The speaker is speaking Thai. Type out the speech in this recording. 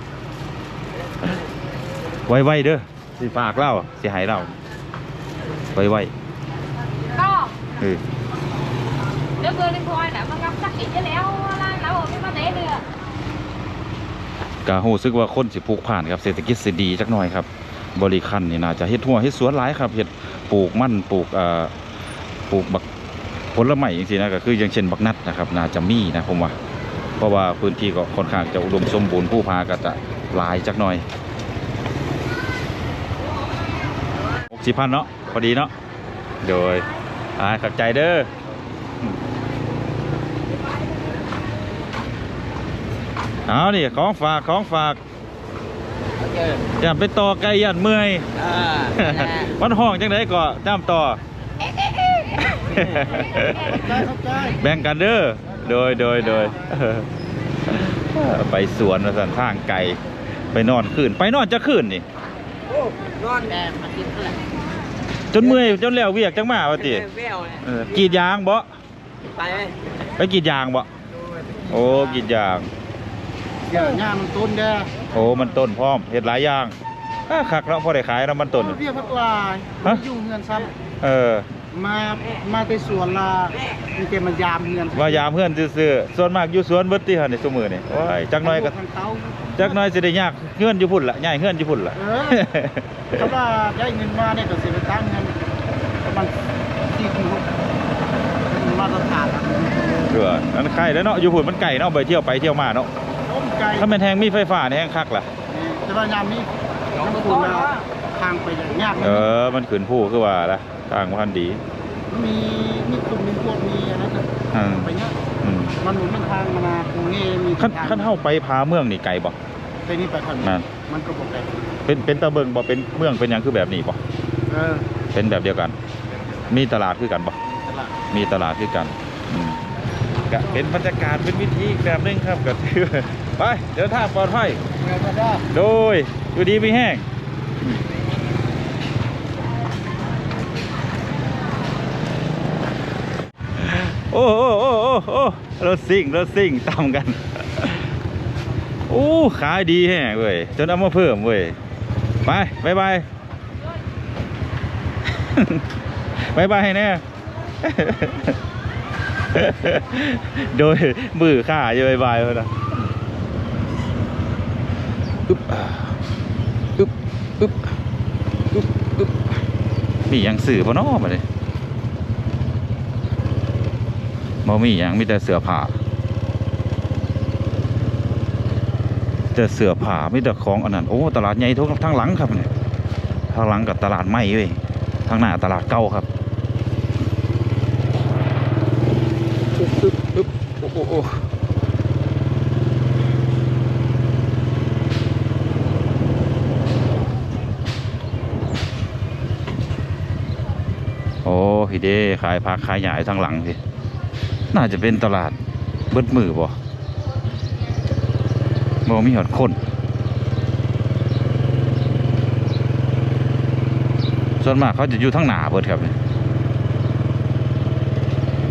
ไวๆเด้อสิฝากเล่าสิใหายเล่าไวก็ๆเออ người lên coi đã mà gặp chắc ít chứ léo là lâu mới có té được ก็รู้สึกว่าคนสิปลูกผ่านครับเศรษฐกิจสิดีจักหน่อยครับ บริคันนี่น่าจะเฮ็ดทั่วเฮ็ดสวนหลายครับเฮ็ดปลูกมันปลูกเอ่อปลูกบักผลไม้จังซี่นะก็คืออย่างเช่นบักนัดนะครับน่าจะมีนะผมว่าเพราะว่าพื้นที่ก็ค่อนข้างจะอุดมสมบูรณ์ผู้พาก็จะหลายจักหน่อย 60,000เนาะพอดีเนาะโดยอ่าขอบใจเด้อเอานี่ของฝากของฝากอย่าไปต่อไก่ยันเมื่อยมันห้องจังไดก็จ้ามต่อ แบ่งกันเด้อโดยโดยโดยไปสวนมาสันทางไก่ไปนอนคืนไปนอนจะคืนนี่นอนแดดมากินเท่าไหร่ จนเมื่อยจนแล้วเวียกจังมาวะติแววเลยเออกรีดยางบ่ไปไหมไปกรีดยางบ่โอ้กรีดยาง เดี๋ยวย่ามันต้นแดดโอ้มันต้นพร้อมเฮ็ดหลายอย่างอ้าคักเนาะพอได้ขายแล้วมันต้นเรียกพักลายฮะ ยุ่งเงินซ้เออำ มามาไปสวนลามีเกมันยามเงินว่ายามเพื่อนซื่อๆส่วนมากอยู่สวนเบิดติหั่นนี่ซุมื้อนี่โอ้ยจักหน่อยก็ทางเตาจักหน่อยสิได้ยากเฮือนอยู่พุ่นล่ะย้ายเฮือนอยู่พุ่นล่ะเออเพราะว่าได้เงินมาเนี่ยก็เสียไปตั้งเงินประมาณสี่ถึงหกมันมาตรฐานอะเถื่ออันไข่แล้วเนาะอยู่พุ่นมันไก่เนาะไปเที่ยวไปเที่ยวมาเนาะต้มไก่ถ้าแม่นแทงมีไฟฟ้านี่แฮงคักล่ะแต่ว่ายามนี้น้ำคุณมาทางไปอย่างยากเออมันขึ้นผู้คือว่าล่ะ ทางบ่ทันดี มีมีคุณมีพวกมีอะไรก็อืมไปเนี้ยอืมมันหนุนมันทางมานาตรงนี้มีคันทางคันเฮาไปพาเมืองนี่ไกลบ่ไปนี่ไปคนนั่นมันก็บอกได้เป็นเป็นตะเบิงบ่เป็นเมืองเป็นหยังคือแบบนี้บ่เออเป็นแบบเดียวกัน มีตลาดคือกันบ่ตลาดมีตลาดคือกันอืมก็เป็นบรรยากาศเป็นวิธีอีกแบบหนึงครับก็ถือไปเดินทางปลอดภัยเมืองก็ได้โดยอยู่ดีไม่แห้ง อ้โอ้โอ้โอ้โอ้รถซิ่งรถซิ่งตามกันโอ้ขายดีแฮงเว้ยจนเอามาเพิ่มเว้ยไปบายบายบายบายแน่โดยมือข้าจะบายบายเลยนะอึ๊บอึ๊บอึ๊บอึ๊บอึ๊บมีหยังสื่อบ่เนาะมาเลย บ่มีหยังมีแต่เสื้อผ้าแต่เสื้อผ้ามีแต่ของอันนั้นโอ้ตลาดใหญ่ทุกทางหลังครับเนี่ยทางหลังกับตลาดใหม่เว้ยทางหน้าตลาดเก่าครับอึ๊บอึ๊บอึ๊บโอ้โอ้โอ้โอ้พี่เด้ขายผักขายหยายทางหลังพี่ น่าจะเป็นตลาดเบิดมือบ่บ่มีหอดคนส่วนมากเขาจะอยู่ทั้งหนาเบิดครับนี่